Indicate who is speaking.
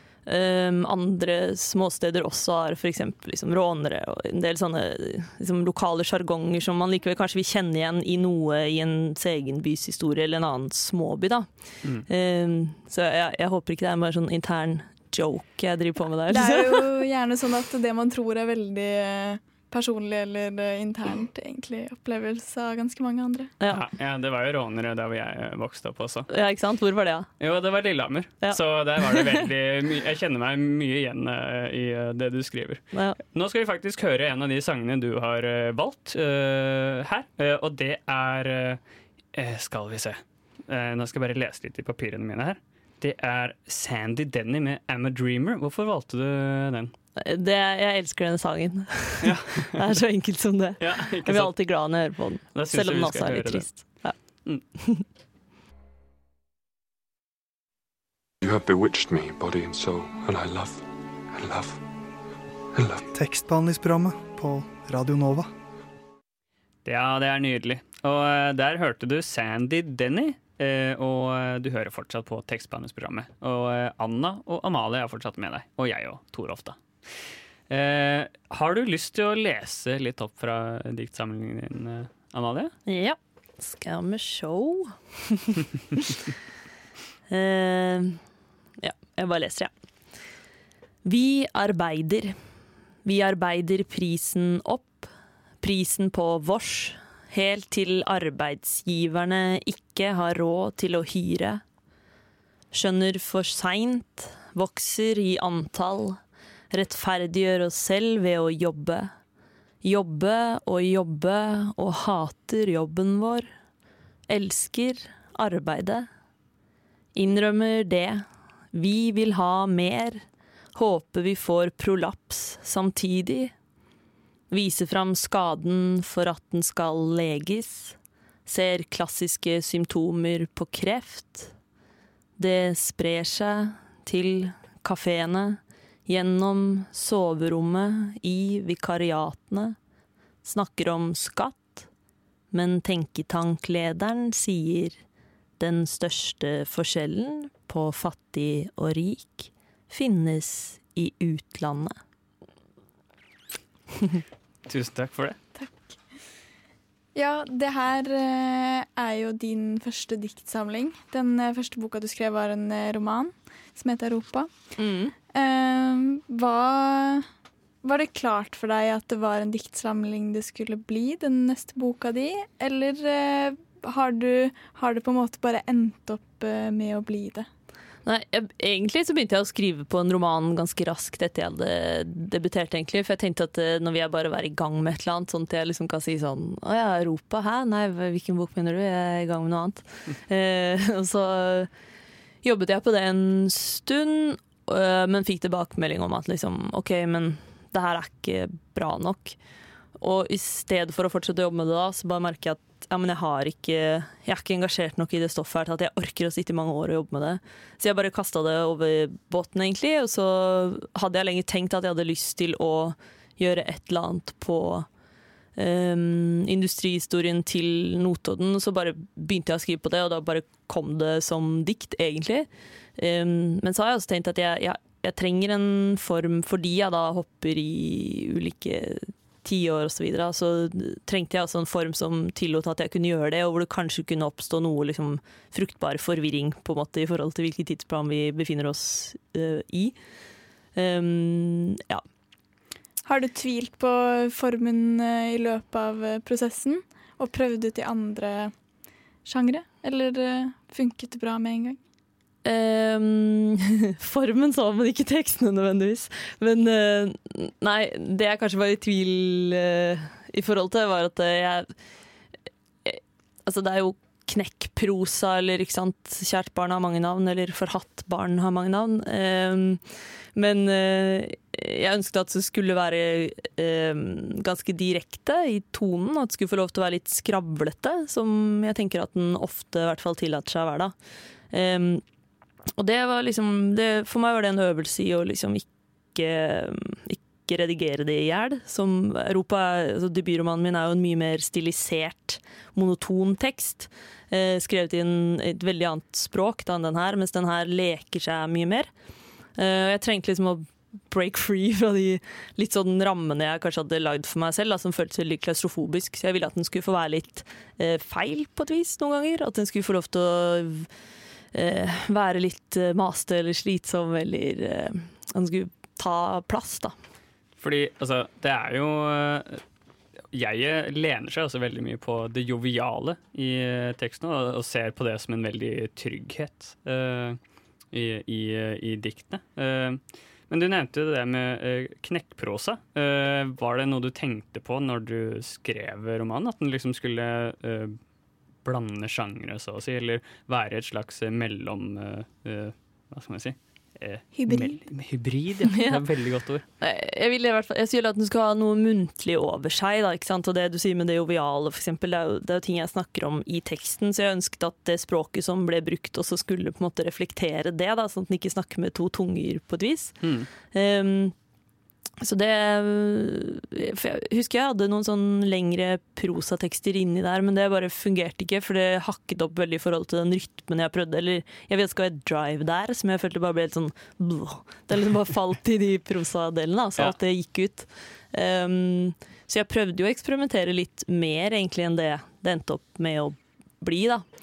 Speaker 1: øhm, andre småsteder også har, f.eks. Liksom rånere og en del sånne liksom, lokale sjargonger som man likevel kanskje vil kjenne igjen i noe i ens egen bys historie eller en annen småby. Da.
Speaker 2: Mm.
Speaker 1: Um, så jeg, jeg håper ikke det er bare sånn intern joke jeg driver på med der.
Speaker 3: Det er
Speaker 1: liksom.
Speaker 3: jo gjerne sånn at det man tror er veldig personlig eller eh, internt, egentlig opplevelse av ganske mange andre.
Speaker 1: Ja.
Speaker 2: Ja, ja, det var jo rånere der hvor jeg vokste opp også.
Speaker 1: ja, ikke sant? Hvor var det, da?
Speaker 2: Jo, det var Lillehammer.
Speaker 1: Ja.
Speaker 2: Så der var det veldig Jeg kjenner meg mye igjen eh, i eh, det du skriver.
Speaker 1: Ja.
Speaker 2: Nå skal vi faktisk høre en av de sangene du har eh, valgt uh, her, eh, og det er eh, eh, Skal vi se. Uh, nå skal jeg bare lese litt i papirene mine her. Det er Sandy Denny med 'Am a Dreamer'. Hvorfor valgte du den?
Speaker 1: Det, jeg elsker den sangen.
Speaker 2: Ja.
Speaker 1: det er så enkelt som det.
Speaker 2: Ja,
Speaker 1: Jeg blir alltid glad når jeg hører på den, selv om den også er litt trist. Ja.
Speaker 4: You have bewitched me, body and soul, and I love, and love, and love.
Speaker 5: Tekstbehandlingsprogrammet på Radio Nova.
Speaker 2: Ja, det er nydelig. Og eh, der hørte du Sandy Denny. eh, Og eh, du hører fortsatt på tekstbehandlingsprogrammet. Og Anna og Amalie er fortsatt med deg. Og jeg og Torolf, da. Eh, har du lyst til å lese litt opp fra diktsamlingen din, eh, Amalie?
Speaker 1: Ja. Skal vi show eh, Ja, jeg bare leser, jeg. Vi arbeider. Vi arbeider prisen opp. Prisen på vårs. Helt til arbeidsgiverne ikke har råd til å hyre. Skjønner for seint. Vokser i antall. Rettferdiggjør oss selv ved å jobbe. Jobbe og jobbe og hater jobben vår. Elsker arbeidet. Innrømmer det. Vi vil ha mer. Håper vi får prolaps samtidig. Viser fram skaden for at den skal leges. Ser klassiske symptomer på kreft. Det sprer seg til kafeene gjennom soverommet i vikariatene. Snakker om skatt, men tenketanklederen sier den største forskjellen på fattig og rik finnes i utlandet.
Speaker 2: Tusen takk for det. Takk.
Speaker 3: Ja, det her eh, er jo din første diktsamling. Den eh, første boka du skrev var en eh, roman som heter Europa. Eh, hva Var det klart for deg at det var en diktsamling det skulle bli, den neste boka di? Eller eh, har, du, har det på en måte bare endt opp eh, med å bli det?
Speaker 1: Nei, jeg, egentlig så begynte jeg å skrive på en roman ganske raskt etter jeg hadde debutert, egentlig. For jeg tenkte at eh, nå vil jeg bare være i gang med et eller annet, sånn at jeg liksom kan si sånn Å ja, Europa? Hæ? Nei, hvilken bok mener du? Jeg er i gang med noe annet. eh, og så jobbet jeg på det en stund, øh, men fikk tilbakemelding om at liksom OK, men det her er ikke bra nok. Og i stedet for å fortsette å jobbe med det da, så bare merker jeg at ja, jeg, ikke, jeg er ikke engasjert nok i det stoffet her til at jeg orker å sitte i mange år og jobbe med det. Så jeg bare kasta det over båten, egentlig. Og så hadde jeg lenge tenkt at jeg hadde lyst til å gjøre et eller annet på um, industrihistorien til Notodden. Så bare begynte jeg å skrive på det, og da bare kom det som dikt, egentlig. Um, men så har jeg også tenkt at jeg, jeg, jeg trenger en form fordi jeg da hopper i ulike tiår osv., så, videre, så trengte jeg også en form som tillot at jeg kunne gjøre det, og hvor det kanskje kunne oppstå noe liksom, fruktbar forvirring på en måte i forhold til hvilken tidsplan vi befinner oss uh, i. Um, ja.
Speaker 3: Har du tvilt på formen eh, i løpet av eh, prosessen? Og prøvd ut i andre sjangre? Eller eh, funket det bra med en gang?
Speaker 1: Um, formen så, men ikke tekstene nødvendigvis. Men uh, nei, det jeg kanskje var i tvil uh, i forhold til, var at uh, jeg, jeg Altså, det er jo knekkprosa, eller ikke sant, kjært barn har mange navn, eller forhatt barn har mange navn. Um, men jeg ønsket at det skulle være ganske direkte i tonen, at det skulle få lov til å være litt skravlete, som jeg tenker at den ofte i hvert fall tillater seg å være da. Um, og det var liksom det, For meg var det en øvelse i å liksom ikke, ikke redigere det i hjel. Som altså Debutromanen min er jo en mye mer stilisert, monoton tekst. Eh, skrevet i et veldig annet språk da enn den her, mens den her leker seg mye mer. Eh, jeg trengte liksom å break free fra de litt sånn rammene jeg kanskje hadde lagd for meg selv, da, som føltes litt klaustrofobisk. Så jeg ville at den skulle få være litt eh, feil på et vis noen ganger. At den skulle få lov til å eh, være litt eh, maste eller slitsom, eller eh, den skulle ta plass, da.
Speaker 2: Fordi altså, det er jo eh, Jeg lener seg også veldig mye på det joviale i eh, teksten, og, og ser på det som en veldig trygghet eh, i, i, i diktene. Eh, men du nevnte jo det med eh, knekkprosa. Eh, var det noe du tenkte på når du skrev romanen? At den liksom skulle eh, blande sjangre, så å si, eller være et slags mellom Hva skal man si? Eh,
Speaker 3: Hybrid.
Speaker 2: hybrid, ja. Det er et veldig godt ord.
Speaker 1: Jeg vil i hvert fall, jeg sier at den skal ha noe muntlig over seg. Da, ikke sant? Og det du sier med det joviale, f.eks., det er, jo, det er jo ting jeg snakker om i teksten. Så jeg ønsket at det språket som ble brukt, også skulle på en måte reflektere det. Da, sånn at den ikke snakker med to tunger på et vis.
Speaker 2: Mm.
Speaker 1: Um, så det for Jeg husker jeg hadde noen sånn lengre prosatekster inni der, men det bare fungerte ikke, for det hakket opp veldig i forhold til den rytmen jeg prøvde. Eller jeg vet det hva et drive der, som jeg følte bare ble helt sånn blå. Det liksom bare falt i de prosadelene, så alt det gikk ut. Um, så jeg prøvde jo å eksperimentere litt mer egentlig enn det det endte opp med å bli, da.